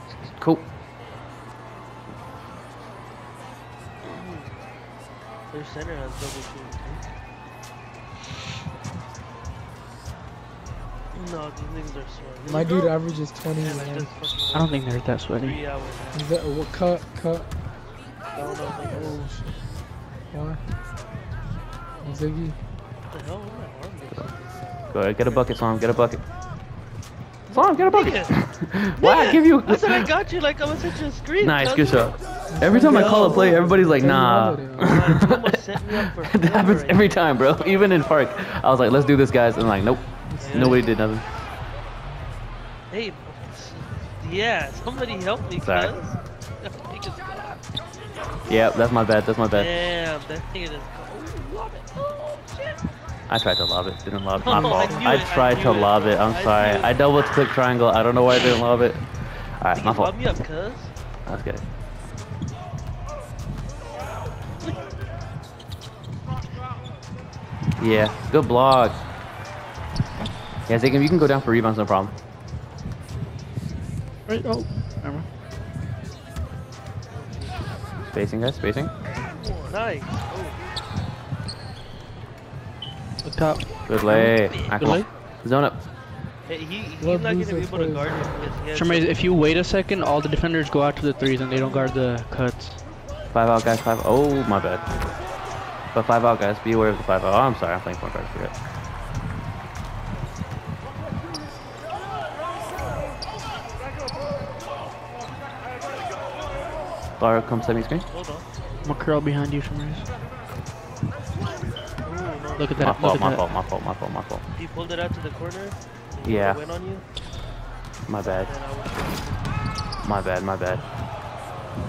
Cool. Their center has double team. No, these niggas are smart. My dude averages 20 And I man. I don't think they're that sweaty. three hours. Is that what cut? Cut. I don't know. Oh shit. Why? Ziggy. what the hell? Where my arm is? Go ahead, get a bucket, Song. Get a bucket. Song, get a bucket. Nigga. Why? I give you. I said I got you like I was such a screen. Nice, good shot. Every time I call a play, everybody's like, nah. Man, you almost set me up for It happens every time, bro. Even in park, I was like, let's do this, guys. And like, nope. Yeah. Nobody did nothing. Hey, yeah, somebody help me, cuz. Sorry. That. Yeah, that's my bad. That's my bad. Damn, that nigga is gone. Ooh, love it. Shit. I tried to lob it. Didn't lob it. Oh, My I fault. knew I it, I tried to knew it. lob it. I'm I sorry. I double click triangle. I don't know why I didn't lob it. Alright, Nigga, my fault. me up, cuz. That's good. Yeah, good block. Yeah, Zigam, you can go down for rebounds, no problem. Right. Oh. Never mind. Spacing, guys, spacing. Nice. Up top. Good lay. Good come on. lay. Zone up. hey, he, he's Love not gonna be able to guard him because he has Shmaze, some- if you wait a second, all the defenders go out to the threes and they don't guard the cuts. Five out, guys. Five. Oh, my bad. But five out, guys. Be aware of the five out. Oh, I'm sorry. I'm playing point guard. Forget. Lara, come semi screen. Hold on. I'm gonna curl behind you, Shimmers. Ooh, no. Look at My that. Look fault. at My that. fault. My fault. My fault. My fault. He pulled it out to the corner. Yeah. Went on you. My bad. Then I was. My bad. My bad.